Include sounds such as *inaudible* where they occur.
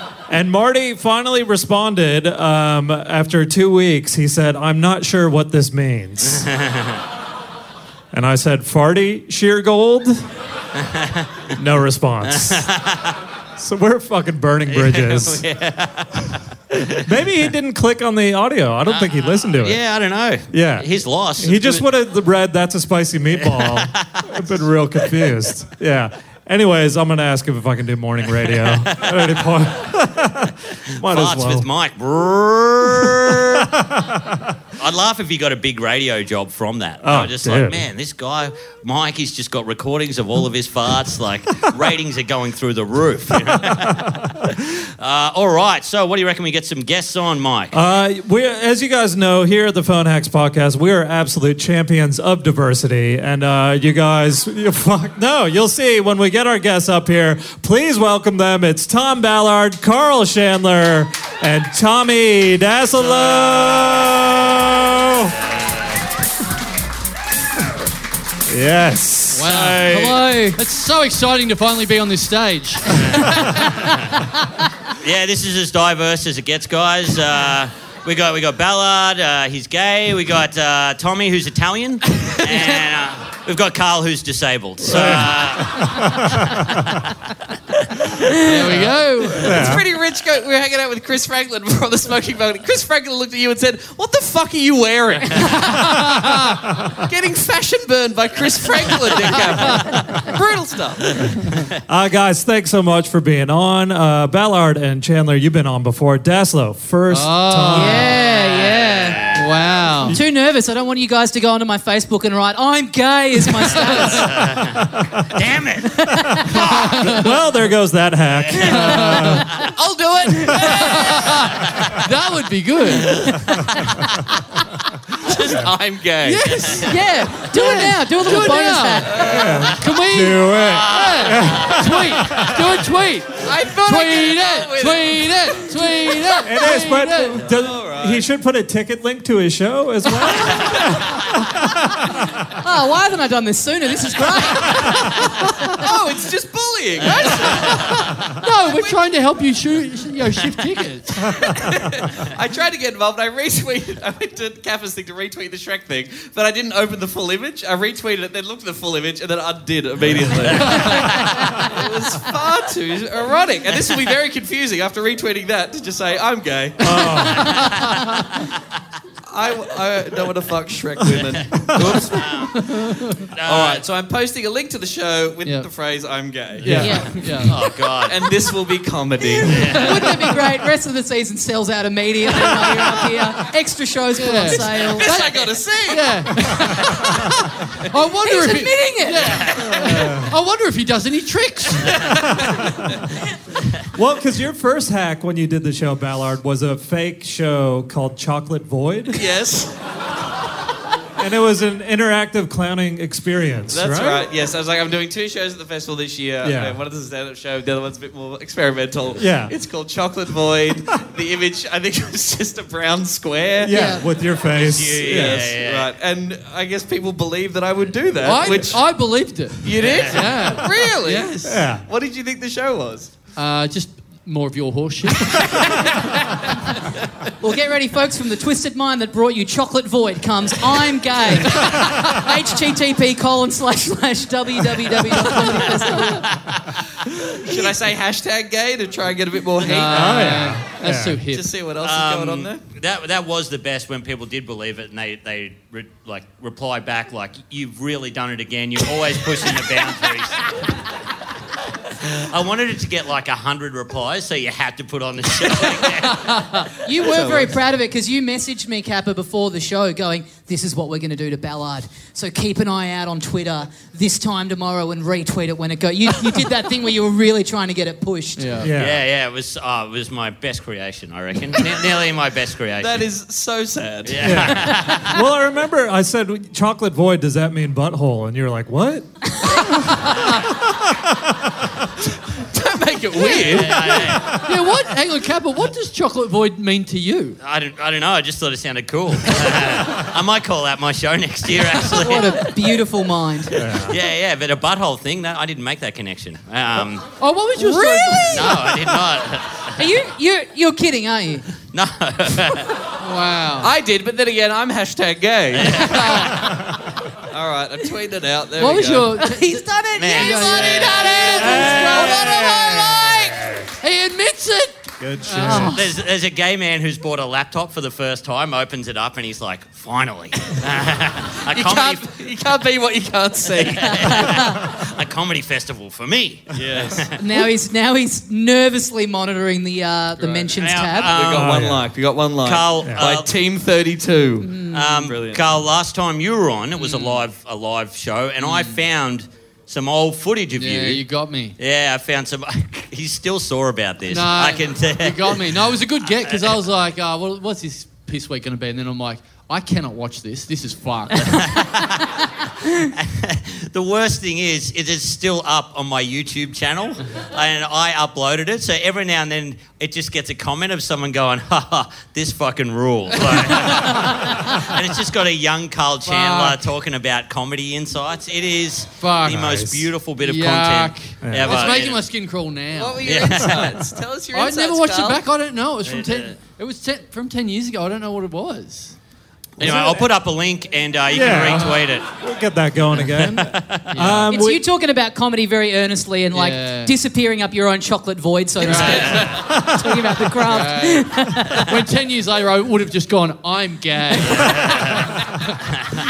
and Marty finally responded um, after two weeks. He said, "I'm not sure what this means." and I said, "Farty sheer gold." no response. so we're fucking burning *laughs* bridges. Maybe he didn't click on the audio. I don't think he listened to it. yeah, I don't know. Yeah. He's lost. He just would have read "That's a spicy meatball." *laughs* I've been real confused. Yeah. Anyways, I'm gonna ask him if I can do morning radio *laughs* at any point. *laughs* Might as Farts well. with *laughs* Mike. Brrrr. I'd laugh if he got a big radio job from that. I was just Oh, dude. like, man, this guy, Mike, he's just got recordings of all of his farts. Like, *laughs* ratings are going through the roof. you know? uh, all right. So, what do you reckon we get some guests on, Mike? Uh, we, as you guys know, here at the Phone Hacks Podcast, we are absolute champions of diversity. And uh, you guys, *laughs* you fuck, no, you'll see when we get our guests up here. Please welcome them. It's Tom Ballard, Carl Chandler, and Tommy Dasilo. Yes. Wow. Hello. It's so exciting to finally be on this stage. Yeah, this is as diverse as it gets, guys. Uh, we got we got Ballard, uh, he's gay. We got uh, Tommy, *laughs* who's Italian, and uh, we've got Carl, who's disabled. So uh, There we go. It's pretty rich. Go, we were hanging out with Chris Franklin from the smoking moment. Chris Franklin looked at you and said, "What the fuck are you *laughs* wearing?" Getting fashion burned by Chris Franklin. Nick Cameron. Brutal stuff. Uh, guys, thanks so much for being on. Uh, Ballard and Chandler, you've been on before. Dasilo, first Oh. time. Yeah, yeah. Wow. I'm too nervous. I don't want you guys to go onto my Facebook and write, I'm gay is *laughs* my status. damn it. Well, there goes that *laughs* hack. I'll *laughs* do it. That would be good. Just, I'm gay. yeah, do it now. Do a little it bonus now. hack. Can we Do it. *laughs* tweet? Do a tweet. I thought I Tweet could it. out with it. Tweet it. Tweet it. It is, but Tweet it. does- he should put a ticket link to his show as well. Oh, why haven't I done this sooner? This is great. Oh, it's just bullying. No, we're trying to help you *laughs* shoot, you know, shift tickets. I tried to get involved. I retweeted. I went to Kappa's thing to retweet the Shrek thing, but I didn't open the full image. I retweeted it, then looked at the full image, and then undid immediately. *laughs* it was far too erotic, and this will be very confusing after retweeting that to just say I'm gay. Oh. I, I don't want to fuck Shrek *laughs* women. Oops. All right, so I'm posting a link to the show with Yeah. the phrase "I'm gay," Yeah. Yeah. Oh God. and this will be comedy. Wouldn't that be great? Rest of the season sells out immediately while you're up here. Extra shows put on Yeah. sale. This I gotta see. Yeah. *laughs* I wonder He's if admitting he, it. I wonder if he does any tricks. *laughs* well, because your first hack when you did the show, Ballard, was a fake show called Chocolate Void, Yes. and it was an interactive clowning experience. That's right. right? Yes, I was like, I'm doing two shows at the festival this year. Yeah. Yeah. One is a stand-up show. The other one's a bit more experimental. Yeah. It's called Chocolate Void. the image, I think, it was just a brown square. Yeah, Yeah. with your face. you, yeah. Yes. Right. And I guess people believe that I would do that. I, which I believed it. you did? Yeah. Really? Yes. Yeah. What did you think the show was? Uh, just more of your horseshit. *laughs* Well, get ready, folks. From the twisted mind that brought you Chocolate Void comes I'm *laughs* Gay. HTTP colon slash slash www. Should I say hashtag gay to try and get a bit more heat? Uh, yeah. That's Yeah. too hip. Just see what else is going on there. That that was the best when people did believe it and they they re, like reply back like you've really done it again. You're always pushing the boundaries. I wanted it to get like 100 replies, so you had to put on the show. again. You were very proud of it because you messaged me, Kappa, before the show going, This is what we're going to do to Ballard. So keep an eye out on Twitter this time tomorrow and retweet it when it goes. You, you did that thing where you were really trying to get it pushed. yeah, yeah, it was, uh, it was my best creation, I reckon. Ne- nearly my best creation. That is so sad. *laughs* well, I remember I said chocolate void. Does that mean butthole? And you were like, what? Don't make it weird. Yeah, what? Hang on, Kappa, what does chocolate void mean to you? I don't, I don't know. I just thought it sounded cool. *laughs* I might call out my show next year, actually. What a beautiful mind. yeah, yeah, but a butthole thing, that, I didn't make that connection. Um, Oh, what was your no, I did not. *laughs* Are you, you, you're kidding, aren't you? Wow. I did, but then again, I'm hashtag *laughs* gay. *laughs* All right, I tweeted it out. There What we was go. your. *laughs* He's done it! Man. He's bloody done it! He's done it! He admits it! Good shit. There's, there's a gay man who's bought a laptop for the first time, opens it up, and he's like, finally. *laughs* a, comedy, You can't, you can't be what you *laughs* can't see. a comedy festival for me. yes. We Now he's now he's nervously monitoring the uh, the mentions Now, tab. um, got one yeah. like. We got one like. Carl, by uh, Team 32. Mm. Um, Brilliant. Carl, last time you were on, it was a live a live show, and I found some old footage of Yeah, you. you got me. yeah, I found some. *laughs* He's still sore about this. No, I can tell. You got me. No, it was a good get because I was like, uh, well, what's this piss week going to be? And then I'm like, I cannot watch this. This is fucked. The worst thing is, it is still up on my YouTube *laughs* channel, and I uploaded it. So every now and then, it just gets a comment of someone going, "Ha ha, this fucking *laughs* rules," Like- and it's just got a young Carl Chandler Fuck. talking about comedy insights. It is Fuck. the Nice. most beautiful bit of Yuck. content Yeah. ever. it's making And- my skin crawl now. What were your Yeah. *laughs* insights? Tell us your I insights. never watched Carl. it back. I don't know. It was from Yeah, yeah. ten. It was ten, from ten years ago. I don't know what it was. Anyway, I'll put up a link and uh, you Yeah. can retweet it. We'll get that going again. um, it's we- you talking about comedy very earnestly and like Yeah. disappearing up your own chocolate void, so to speak. *laughs* talking about the craft. when ten years later, I would have just gone, "I'm gay."